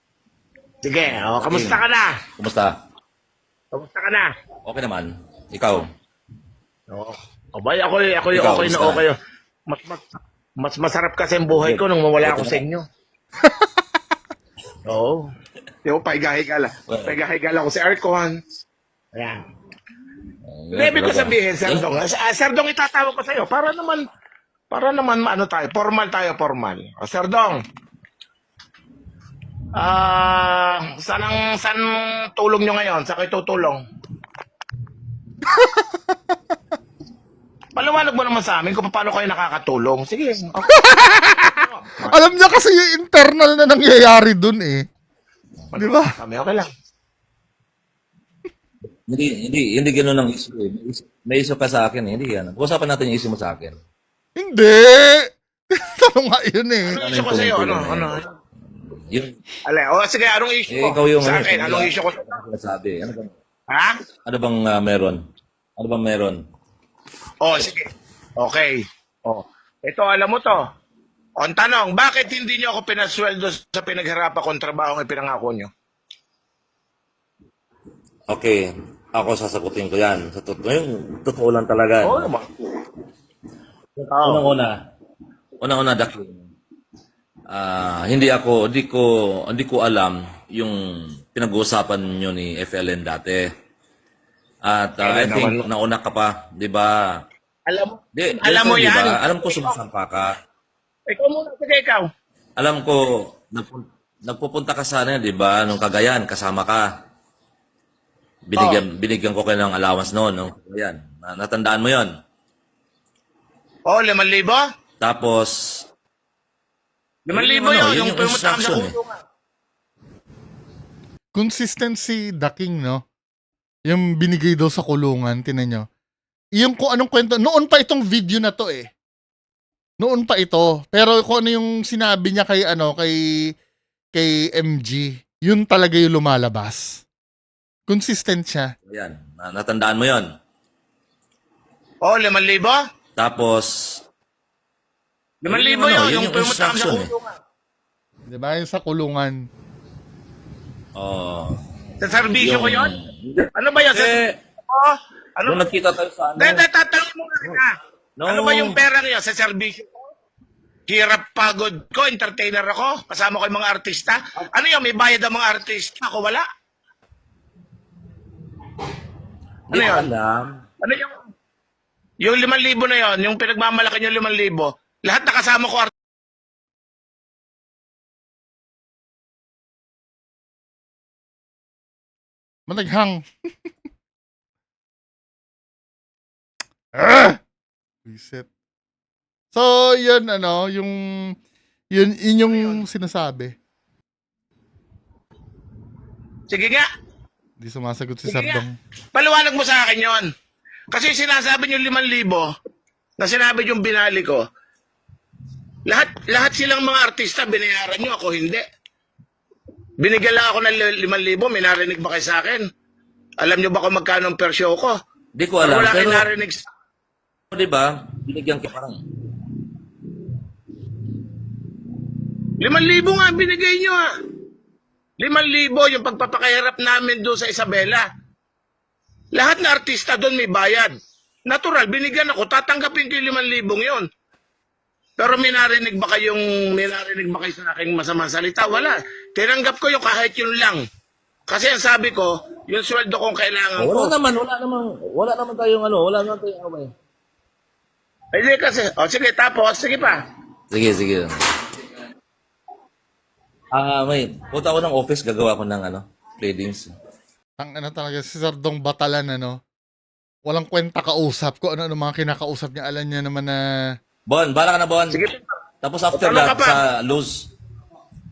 Sige, oh, kamusta ka na? Kumusta? Kamusta ka na? Okay naman. Ikaw? Oo. Oh. Abay, ako, ako, Ikaw, okay na okay. Mas, mas, mas masarap kasi ang buhay ko nung mawala ako sa inyo. Oo. Di ba, paigahiga lang. Paigahiga lang ako sa aircon. Ayan. Yan, Ibig ko sabihin, Sir Eh, Dong, ah, Sir Dong, itatawag ko sa'yo para naman, para naman, ano tayo, formal tayo, formal. O, Sir Dong, ah, saan ang, saan tulong nyo ngayon? Saan kayo tutulong? Paliwanag mo naman sa amin kung paano kayo nakakatulong. Sige. Okay. Alam niya kasi yung internal na nangyayari dun eh. Di ba? Kami, okay lang. Hindi, hindi, hindi gano'n ang issue, eh. May issue- May issue ka sa akin, eh. Hindi yan. Usapan natin yung issue mo sa akin. Hindi! Tanong nga yun eh. Ano Ano issue yung ko sa'yo? Ano? Ano? Yung, Ale, o sige, anong issue eh, ko? ikaw yung, sa ano, akin, anong issue ko? Sabi, ano bang, Ha? ano bang ah, meron? Ano bang meron? Oh, sige. Okay. Oh. Ito, alam mo to. On tanong, bakit hindi nyo ako pinasweldo sa pinagharapan kong trabaho ang ipinangako nyo? Okay, ako sasagutin ko yan. Sa totoo, yung totoo lang talaga. Oo naman. Oo. Unang-una, unang-una, Daking, ah, hindi ako, hindi ko, hindi ko alam yung pinag-uusapan nyo ni FLN dati. At ah, I think, nauna ka pa, di ba? Alam mo, Di, Alam mo di yan. ba? Alam ko sumasampa ka. ikaw muna, sige ikaw. Alam ko, nagpupunta ka sana, di ba, nung Cagayan, kasama ka. Binigyan, binigyan ko kayo ng allowance noon, nung Cagayan. Na- Natandaan mo yon. Oh, 5,000? Tapos, 5,000 Yun yung yun, ano, yun yung yung pumunta kami sa instruction eh. kulungan. Consistency the king, no? Yung binigay daw sa kulungan, tinan nyo. Yung kung anong kwento, noon pa itong video na to eh. Noon pa ito. Pero kung ano yung sinabi niya kay ano, kay kay MG, yun talaga yung lumalabas. Consistent siya. Ayan, na- natandaan mo yon. Oh, 5,000? Tapos, 5,000 Yun yung ano, yun, yun yung yung pumunta kami sa instruction eh. kulungan. Di ba? Yung sa kulungan. oh, Sa serbisyo ko yun? Ano ba yun? Sa, Eh, oh, ano? nung nagkita tayo sa ano, Dahil tatanong mo nga kita. No. Ano ba yung pera niya sa serbisyo ko? Hirap pagod ko, entertainer ako, kasama ko yung mga artista. Ano yun, may bayad ang mga artista, ako wala. ano ko yun? alam. Ano yung, yung 5,000 na yon, yung pinagmamalaki yung 5,000, lahat nakasama ko artista. Managhang. ah! Reset. So, yun, ano, yung, yun, yun yung sinasabi. Sige nga, Hindi sumasagot si Sige Sardong. paliwanag mo sa akin yon. Kasi sinasabi niyo 5,000 na sinabi yung binali ko, lahat, lahat silang mga artista, binayaran niyo, ako hindi. Binigyan lang ako ng 5,000, may narinig ba kayo sa akin? Alam niyo ba kung magkano ang per show ko? Hindi ko alam. Wala Pero, narinig sa di ba, binigyan ka parang, 5,000 nga binigay niyo ah. 5,000 yung pagpapakahirap namin doon sa Isabela. Lahat na artista doon may bayad. Natural, binigyan ako, tatanggapin ko yung 5,000 yun. Pero may narinig ba kayong, may narinig ba kayo sa aking masamang salita? Wala. Tinanggap ko yung kahit yun lang. Kasi ang sabi ko, yung sweldo kong kailangan wala ko. naman, wala naman, wala naman tayong ano, wala naman tayong away. Hindi kasi, o sige, tapos, sige pa. Sige, sige. Ah, may, punta ako ng office, gagawa ko ng ano, pleadings. Ang ano talaga, si Sardong Batalan, ano, walang kwenta kausap ko. Ano-ano mga kinakausap niya. Alam niya naman na, Bon, bala ka na, Bon. Sige. Tapos after ka that, sa lose.